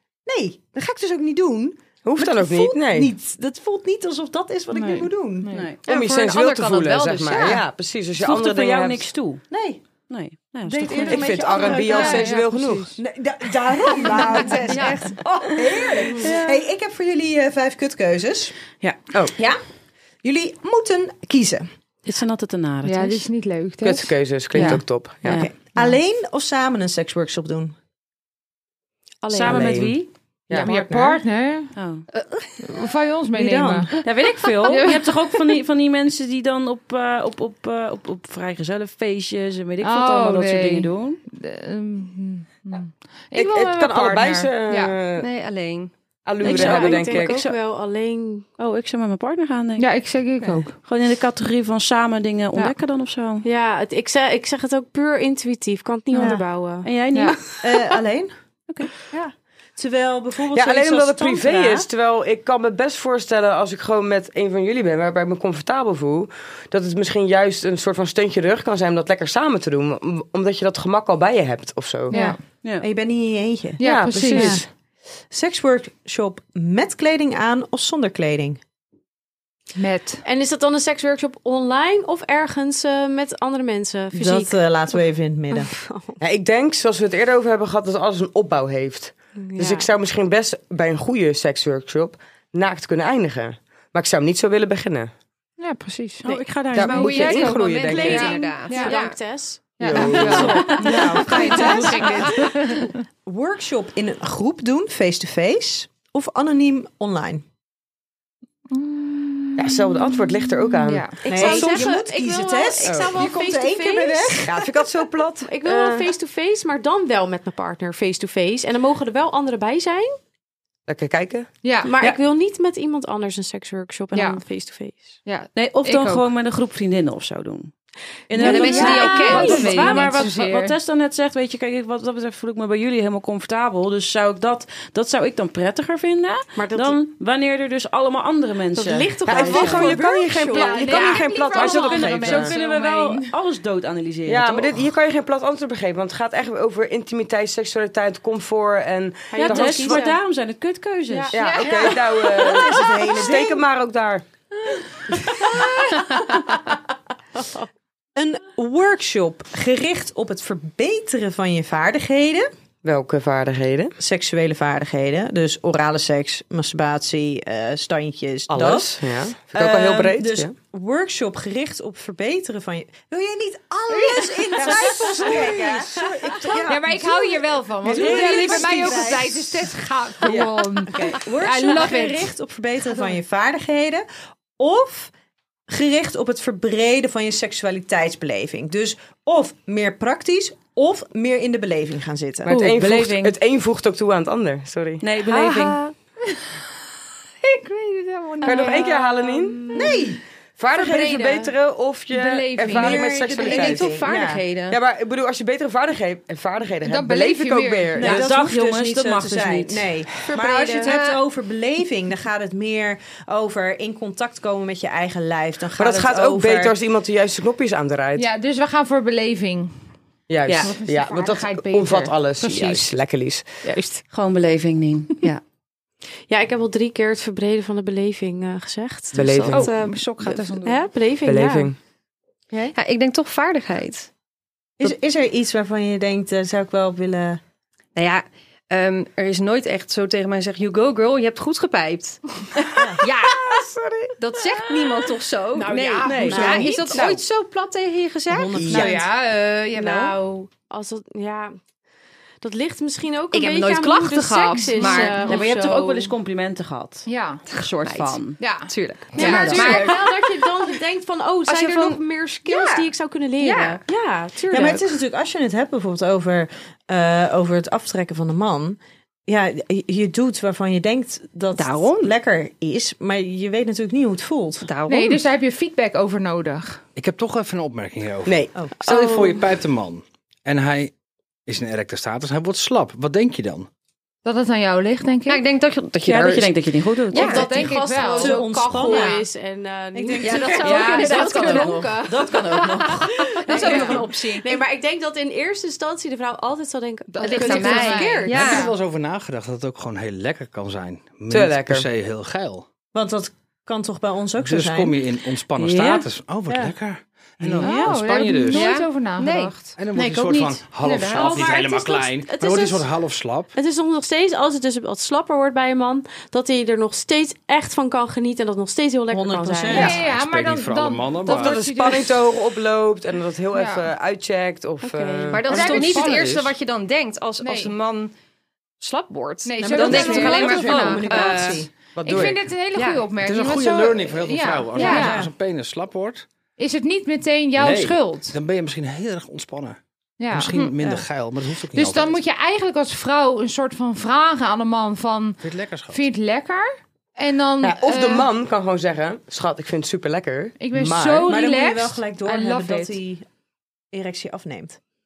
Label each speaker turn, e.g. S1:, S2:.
S1: nee, dat ga ik dus ook niet doen.
S2: Hoeft
S1: Maar
S2: dan ook
S1: dat voelt
S2: niet. Nee.
S1: niet. Dat voelt niet alsof dat is wat ik nu
S3: Nee.
S1: moet doen. Nee.
S4: Nee.
S2: Om je
S5: voor een
S2: sensueel
S5: ander
S2: te
S5: kan het
S2: voelen,
S5: wel,
S2: zeg
S5: dus
S2: maar.
S5: ja.
S2: Ja. precies. Als je
S4: Het voegt
S2: andere
S4: er voor
S2: dingen
S4: jou
S2: hebt.
S4: niks toe. Nee. Nou, dat is
S1: Deed
S4: toch
S1: eerder
S4: goed.
S1: een
S2: Ik
S1: beetje
S2: vind
S1: andere
S2: R&B al
S1: kant.
S2: sensueel
S3: Ja,
S2: genoeg.
S3: precies.
S1: Nee, da- daarom, nou, het is echt oh, heerlijk. Hey, ik heb voor jullie eh, vijf kutkeuzes.
S4: Ja.
S2: Oh.
S1: Ja? Jullie moeten kiezen.
S4: Dit zijn altijd de nare.
S3: Ja,
S4: Tess.
S3: dit is niet leuk. Tess.
S2: Kutkeuzes klinkt
S4: Ja.
S2: ook top. Ja.
S4: Ja.
S1: Oké. Alleen of samen een seksworkshop doen?
S6: Alleen.
S4: Samen
S2: Alleen.
S4: met wie?
S3: Ja, maar je
S1: partner.
S3: partner,
S4: Oh.
S3: wat zou je ons
S1: Wie dan?
S3: meenemen?
S4: Ja, weet ik veel. Je hebt toch ook van die, van die mensen die dan op, eh op, op, eh, op, op vrijgezellenfeestjes en weet ik veel wat
S3: Oh,
S4: allemaal dat soort
S3: nee.
S4: dingen doen.
S3: De- ehm, hmm, hmm. Ik,
S2: Ik,
S3: wil
S2: eh, het
S3: met
S2: kan
S3: mijn
S2: allebei
S3: partner.
S2: zijn
S3: Ja.
S2: eh,
S5: Nee, alleen.
S2: allure
S4: Ik zou-
S2: hebben, denk
S6: ik
S2: ik.
S6: ook wel alleen.
S4: Oh, ik zou met mijn partner gaan, denk ik.
S3: ja, ik zeg ik ook.
S4: Gewoon in de categorie van samen dingen ontdekken dan of zo.
S6: Ja, het, ik, zeg, ik zeg het ook puur intuïtief. Kan het niet
S1: Ja.
S6: onderbouwen.
S4: En jij niet?
S3: Ja.
S1: Eh, alleen.
S4: Oké.
S1: Ja. Terwijl bijvoorbeeld
S2: Ja,
S1: zoiets
S2: alleen omdat het
S1: als
S2: privé
S1: tantra-
S2: is. Terwijl ik kan me best voorstellen als ik gewoon met een van jullie ben, waarbij ik me comfortabel voel, dat het misschien juist een soort van steuntje in de rug kan zijn om dat lekker samen te doen. om- Omdat je dat gemak al bij je hebt of zo.
S3: Ja, ja.
S4: Ja.
S1: En Oh, je bent niet in je eentje.
S2: Ja,
S3: precies.
S2: precies.
S1: Seksworkshop met kleding aan of zonder kleding?
S3: Met.
S6: En is dat dan een seksworkshop online of ergens eh, met andere mensen? Fysiek?
S1: Dat eh, laten we even in het midden.
S2: Ja, ik denk, zoals we het eerder over hebben gehad, dat alles een opbouw heeft. Dus
S1: eh,
S6: Ja.
S2: ik zou misschien best bij een goede seksworkshop naakt kunnen eindigen. Maar ik zou hem niet zo willen beginnen.
S3: Ja, precies.
S4: Oh, ik ga daar
S2: Daar
S4: eens
S2: moet je
S3: jij
S2: in
S3: ook
S2: groeien, denk
S5: Ja,
S2: ik.
S6: Kleding.
S5: inderdaad.
S3: Ja.
S6: Bedankt, Tess.
S3: Ja.
S2: Yo.
S1: Nou,
S5: Ga je thuis? Ging dit?
S1: workshop in een groep doen, face-to-face. Of anoniem online?
S2: Ja, hetzelfde antwoord ligt er ook aan. Ja,
S3: Ja.
S6: Ik
S1: Nee,
S6: zou
S1: soms- je
S6: zeggen,
S1: moet
S6: ik,
S1: kiezen,
S6: wil wel, ik
S1: Tess.
S6: zou wel
S1: Je komt er één keer mee
S6: face-to-face.
S2: dat vind ik altijd zo plat.
S6: Ik wil wel face-to-face, maar dan wel met mijn partner face-to-face. En dan mogen er wel anderen bij zijn.
S2: Lekker kijken.
S3: Ja.
S6: Maar ik wil niet met iemand anders een seksworkshop en
S3: Ja.
S6: dan face-to-face.
S3: ja.
S4: Nee, of
S3: Ik
S4: dan
S3: ook.
S4: gewoon met een groep vriendinnen of zo doen. En
S5: de mensen die je kent,
S3: dat weet ik
S4: maar,
S3: niet
S4: wat,
S3: zozeer.
S4: wat Tess dan net zegt, weet je, kijk, ik- wat dat betreft voel ik me bij jullie helemaal comfortabel. Dus zou ik dat, dat zou ik dan prettiger vinden
S6: Maar dat,
S4: dan wanneer er dus allemaal andere
S6: dat
S4: mensen.
S6: ligt toch
S2: Ja, ik
S6: aan
S2: vind
S6: wat
S2: gewoon, je
S6: voor
S2: kan hier geen,
S6: workshop?
S2: plat,
S3: Ja,
S2: je
S3: nee,
S2: kan hier
S3: ik
S2: geen
S3: liep
S2: plat
S3: er
S2: antwoord op
S3: allemaal andere
S2: geven.
S4: Zo
S3: mensen.
S4: kunnen we wel
S3: Omheen.
S4: alles dood analyseren.
S2: Ja, maar
S4: toch?
S2: dit, hier kan je geen plat antwoord op geven. Want het gaat echt over intimiteit, seksualiteit, comfort en...
S6: Ja,
S4: Ja,
S6: dat
S4: Tess,
S6: is-
S4: maar daarom zijn het kutkeuzes.
S6: Ja.
S2: Ja, oké, nou, eh, steek hem maar ook daar.
S1: Een workshop gericht op het verbeteren van je vaardigheden.
S2: Welke vaardigheden?
S1: Seksuele vaardigheden. Dus orale seks, masturbatie, eh, standjes, dat.
S2: Alles. Ja. Vind ik ook al heel
S1: Ehm,
S2: breed.
S1: Dus
S2: ja.
S1: workshop gericht op verbeteren van je... Wil jij niet alles in twijfels trekken? Sorry, ik- ja.
S3: Ja, maar ik hou hier wel van. Want
S1: Nee,
S3: jullie
S1: nee,
S3: hebben bij
S1: precies.
S3: mij ook altijd. Dus Tess, ga gewoon. I
S1: Workshop
S3: love it.
S1: gericht op verbeteren van je vaardigheden. Of gericht op het verbreden van je seksualiteitsbeleving. Dus of meer praktisch... Of meer in de beleving gaan zitten.
S2: Maar het,
S4: Oeh,
S2: een voegt,
S4: beleving.
S2: het een voegt ook toe aan het ander. Sorry.
S4: Nee, beleving.
S3: Ah. Ik weet het helemaal niet.
S2: Kan je nog één keer halen, Nien?
S1: Nee.
S2: Vaardigheden
S3: verbreden.
S2: verbeteren of je
S3: Beleving.
S2: ervaring
S1: Meer
S2: met
S1: de
S5: Ik denk
S2: seksualiteit.
S5: toch
S1: Ja.
S5: vaardigheden.
S2: Ja, maar ik bedoel, als je betere vaardigheden, eh, vaardigheden
S3: Dan
S2: hebt, beleef
S3: beleef
S2: ik
S3: je
S2: ook
S3: meer.
S2: weer.
S4: Ja,
S1: Nou,
S4: dag,
S1: hoeft
S4: jongens,
S1: niet
S4: dat
S1: zo
S4: mag
S1: te
S4: dus
S1: zijn.
S4: niet.
S1: Nee. Maar als je het hebt over beleving, dan gaat het meer over in contact komen met je eigen lijf. Dan gaat
S2: Maar dat
S1: het
S2: gaat ook
S1: over-
S2: beter als iemand de juiste knopjes aandraait.
S3: Ja, dus we gaan voor beleving.
S4: Ja.
S2: Juist.
S3: Dat
S2: Ja,
S3: is de
S2: want
S3: vaardigheid
S2: dat
S3: beter.
S2: omvat alles.
S3: Precies.
S2: Juist. Lekker Lies.
S4: Juist. Gewoon beleving, Nien. Ja.
S6: Ja, ik heb al drie keer het verbreden van de beleving eh, gezegd. Dus
S2: Beleving.
S6: dat, eh,
S3: sok
S6: gaat
S3: even
S6: hè, beleving,
S2: Beleving.
S5: Ja, ik denk toch vaardigheid.
S1: Is, is er iets waarvan je denkt, eh, zou ik wel willen...
S5: Nou ja, ehm, er is nooit echt zo tegen mij gezegd... You go girl, je hebt goed gepijpt. ja, Ah, sorry. Dat zegt niemand toch zo?
S3: Nou
S5: nee.
S3: ja,
S5: nee.
S3: hoezo
S5: Ja,
S3: niet?
S5: is dat
S3: Nou.
S5: ooit zo plat tegen je gezegd?
S3: Nou ja, eh,
S6: ja.
S3: jawel.
S6: Als dat, ja, Dat ligt misschien
S5: Ik
S6: ook een
S5: heb
S6: beetje
S5: nooit
S6: aan hoe
S5: klachten
S6: de
S5: gehad,
S6: seks is,
S5: maar-
S6: eh,
S5: Nee,
S6: of
S4: maar je hebt toch
S6: zo.
S4: ook wel eens complimenten gehad?
S3: Ja.
S5: Een soort
S4: Meid.
S5: van.
S3: Ja.
S5: Tuurlijk.
S6: Ja, maar
S5: dat-
S6: tuurlijk. Wel dat je dan denkt van, oh, zijn
S5: je
S6: er
S5: van-
S6: nog meer skills
S5: Ja.
S6: die ik zou kunnen leren?
S5: Ja.
S6: Ja,
S1: Ja,
S6: tuurlijk.
S1: maar het is natuurlijk, als je het hebt bijvoorbeeld over, eh, over het aftrekken van de man. Ja, je, je doet waarvan je denkt dat
S5: Daarom.
S1: het lekker is, maar je weet natuurlijk niet hoe het voelt.
S5: Daarom.
S3: Nee, dus daar heb je feedback over nodig.
S7: Ik heb toch even een opmerking hierover.
S2: Nee.
S1: Oh.
S7: Stel je voor, je pijpt een man. En hij is in erecte status. Hij wordt slap. Wat denk je dan?
S3: Dat het aan jou ligt, denk ik.
S5: Ja, ik denk dat je, dat je
S4: Ja,
S5: daar
S4: dat je denkt dat je het niet goed doet.
S3: Ja,
S6: of dat
S3: denk
S6: die
S3: ik
S6: gast
S3: wel.
S6: gewoon
S3: Te
S6: zo kachel
S3: ontspannen.
S6: is en eh, niet-
S1: denk-
S6: dat zou
S3: Ja,
S6: ook inderdaad
S3: dat kan
S6: kunnen
S3: ook nog.
S6: lokken.
S4: Dat kan ook nog.
S6: Dat is ook nog een optie. Nee, maar ik denk dat in eerste instantie de vrouw altijd zal denken... Dat
S3: ligt aan mij.
S6: Verkeerd. Oh,
S7: Heb je
S5: Ja.
S7: er wel eens over nagedacht dat het ook gewoon heel lekker kan zijn? Maar
S2: Te
S7: niet
S2: lekker.
S7: per se heel geil.
S1: Want dat kan toch bij ons ook zo
S7: dus
S1: zijn?
S7: kom je in ontspannen
S4: Ja.
S7: status. Oh, wat
S1: Ja.
S7: lekker. En dan
S3: Oh, daar
S7: ontspan
S3: heb
S7: je
S3: ik
S7: dus.
S3: nooit
S5: Ja.
S3: over nagedacht.
S7: En dan
S5: Nee,
S7: wordt
S5: ik
S7: je een
S5: ook
S7: soort
S5: niet.
S7: van half
S5: Inderdaad.
S7: slap.
S6: Oh,
S7: Niet
S6: maar het
S7: helemaal
S6: is nog-
S7: klein.
S6: het
S7: Maar
S6: is dus-
S7: dan wordt een
S6: nog-
S7: soort half slap.
S6: Het is nog steeds, als het dus wat slapper wordt bij een man... dat hij er nog steeds echt van kan genieten... en dat het nog steeds heel lekker kan
S1: 100%.
S6: zijn.
S3: Ja, ja,
S7: ik
S3: ja,
S7: spreek
S3: maar dan...
S7: niet voor
S3: dan
S7: alle mannen,
S3: dat
S7: maar-
S2: Dat
S3: wordt
S2: de
S3: je
S2: spanning
S3: dus-
S2: te hoog oploopt en dat het heel
S3: Ja.
S2: even uitcheckt. Of,
S6: Oké.
S2: eh,
S5: Maar dat
S3: Maar
S5: is
S3: daar
S5: toch
S3: heb
S5: niet
S3: je
S5: het
S3: spannend
S5: eerste
S7: is.
S5: wat je dan denkt als, als
S3: Nee.
S5: een man slap wordt.
S3: Nee,
S5: dan
S3: zo
S5: denk
S3: dat
S5: je
S3: is
S5: toch alleen maar
S3: weer
S5: van...
S3: heel
S1: Communicatie.
S5: eh,
S2: wat
S3: Ik
S2: doe
S3: vind
S2: ik?
S3: het een hele
S5: Ja.
S3: goede
S7: Het
S3: opmerking.
S7: is een
S3: want
S7: goede
S3: zo-
S7: learning voor heel veel
S3: ja,
S7: vrouwen. Als,
S3: ja.
S7: als een penis slap wordt,
S3: Is het niet meteen jouw
S7: Nee.
S3: schuld?
S7: dan ben je misschien heel erg ontspannen.
S3: Ja. Hm.
S7: Misschien minder geil, maar dat hoeft ook niet
S3: Dus dan moet je eigenlijk als vrouw een soort van vragen aan een man van...
S7: Vind je het lekker, schat?
S3: Vind je het lekker? En dan...
S2: Ja, Nou, of de
S3: eh,
S2: man kan gewoon zeggen: Schat, ik vind het super lekker.
S3: Ik ben
S2: maar-
S3: zo
S1: Maar dan moet je wel
S3: relaxed.
S1: gelijk
S3: I
S1: doorhebben
S3: love
S1: dat
S3: it.
S1: die erectie afneemt.